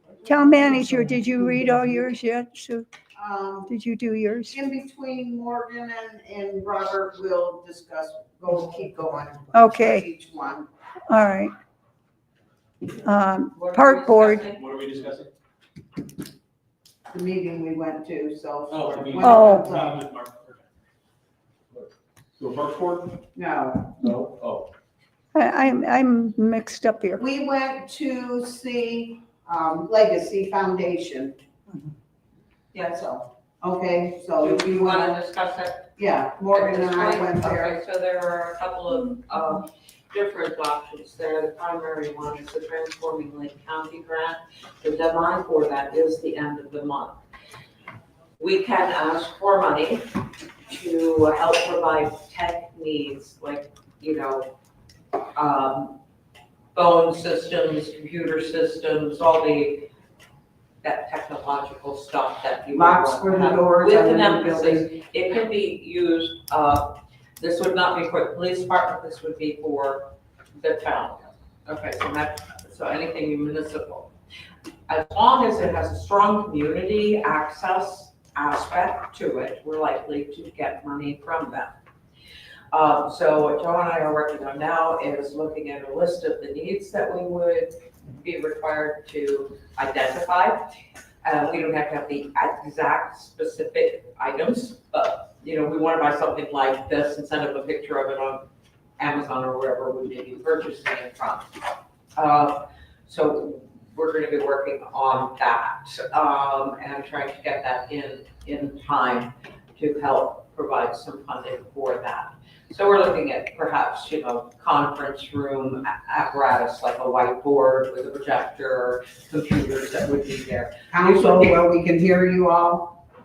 Town manager, did you read all yours yet, Sue? um, Did you do yours? In between Morgan and, and Robert, we'll discuss, we'll keep going. Okay, Each one. all right. Um, What are we Park board. discussing? What are we discussing? The meeting we went to, so. Oh, the meeting. Oh. Meeting with Mark. To a park board? No, No. Oh. I, I'm, I'm mixed up here. we went to see, um, Legacy Foundation. Yeah, so, okay, so Do we you want wanna, to discuss that? yeah, Morgan and I went there. Okay, so there are a couple of, um, different options there. The primary one is the Transforming Lake County Grant. The deadline for that is the end of the month. We can ask for money to help provide tech needs, like, you know, um, phone systems, computer systems, all the, that technological stuff that you. would Locks want for to the have doors With on an the emphasis building. it can be used, uh, this would not be for the police department, this would be for the town. Okay, so that, so anything municipal. As long as it has a strong community access aspect to it, we're likely to get money from them. Um, so what Joe and I are working on now is looking at a list of the needs that we would be required to identify. Uh, we don't have to have the exact specific items, but, you know, we want to buy something like this and send them a picture of it on Amazon or wherever we may be purchasing it from. Uh, so we're gonna be working on that, um, and trying to get that in, in time to help provide some funding for that. So we're looking at perhaps, you know, conference room a- apparatus, like a whiteboard with a projector, computers that would be there. Council where we can hear you all.